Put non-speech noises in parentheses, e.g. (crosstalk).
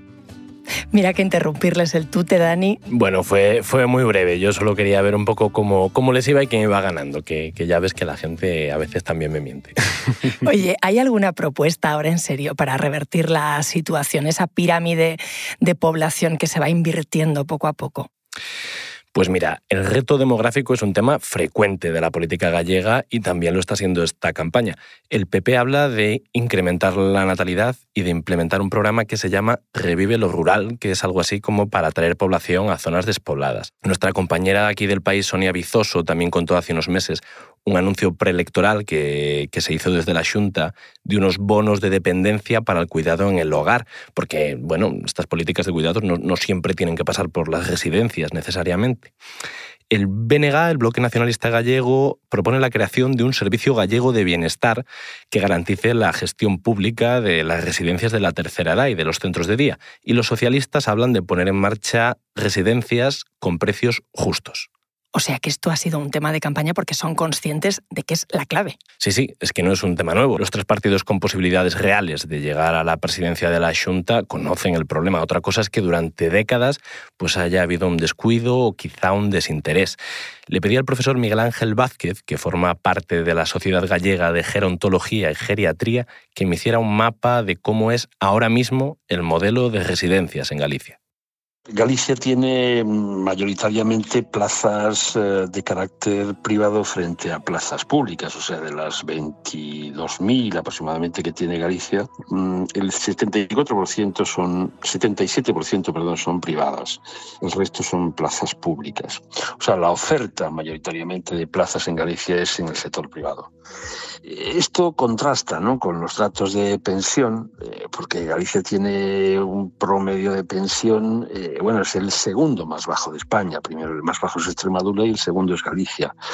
Mira que interrumpirles el tute, Dani. Bueno, fue, fue muy breve. Yo solo quería ver un poco cómo, cómo les iba y quién iba ganando, que, que ya ves que la gente a veces también me miente. (laughs) Oye, ¿hay alguna propuesta ahora en serio para revertir la situación, esa pirámide de población que se va invirtiendo poco a poco? Pues mira, el reto demográfico es un tema frecuente de la política gallega y también lo está siendo esta campaña. El PP habla de incrementar la natalidad y de implementar un programa que se llama Revive lo Rural, que es algo así como para atraer población a zonas despobladas. Nuestra compañera aquí del país, Sonia Bizoso, también contó hace unos meses un anuncio preelectoral que, se hizo desde la Junta de unos bonos de dependencia para el cuidado en el hogar, porque, bueno, estas políticas de cuidados no, no siempre tienen que pasar por las residencias necesariamente. El BNG, el Bloque Nacionalista Gallego, propone la creación de un servicio gallego de bienestar que garantice la gestión pública de las residencias de la tercera edad y de los centros de día. Y los socialistas hablan de poner en marcha residencias con precios justos. O sea que esto ha sido un tema de campaña porque son conscientes de que es la clave. Sí, sí, es que no es un tema nuevo. Los tres partidos con posibilidades reales de llegar a la presidencia de la Junta conocen el problema. Otra cosa es que durante décadas pues haya habido un descuido o quizá un desinterés. Le pedí al profesor Miguel Ángel Vázquez, que forma parte de la Sociedad Gallega de Gerontología y Geriatría, que me hiciera un mapa de cómo es ahora mismo el modelo de residencias en Galicia. Galicia tiene mayoritariamente plazas eh, de carácter privado frente a plazas públicas, o sea, de las 22.000 aproximadamente que tiene Galicia, mm, el 74% son 77% perdón, son privadas, el resto son plazas públicas. O sea, la oferta mayoritariamente de plazas en Galicia es en el sector privado. Esto contrasta ¿no? con los datos de pensión, eh, porque Galicia tiene un promedio de pensión, eh, bueno, es el segundo más bajo de España. Primero el más bajo es Extremadura y el segundo es Galicia,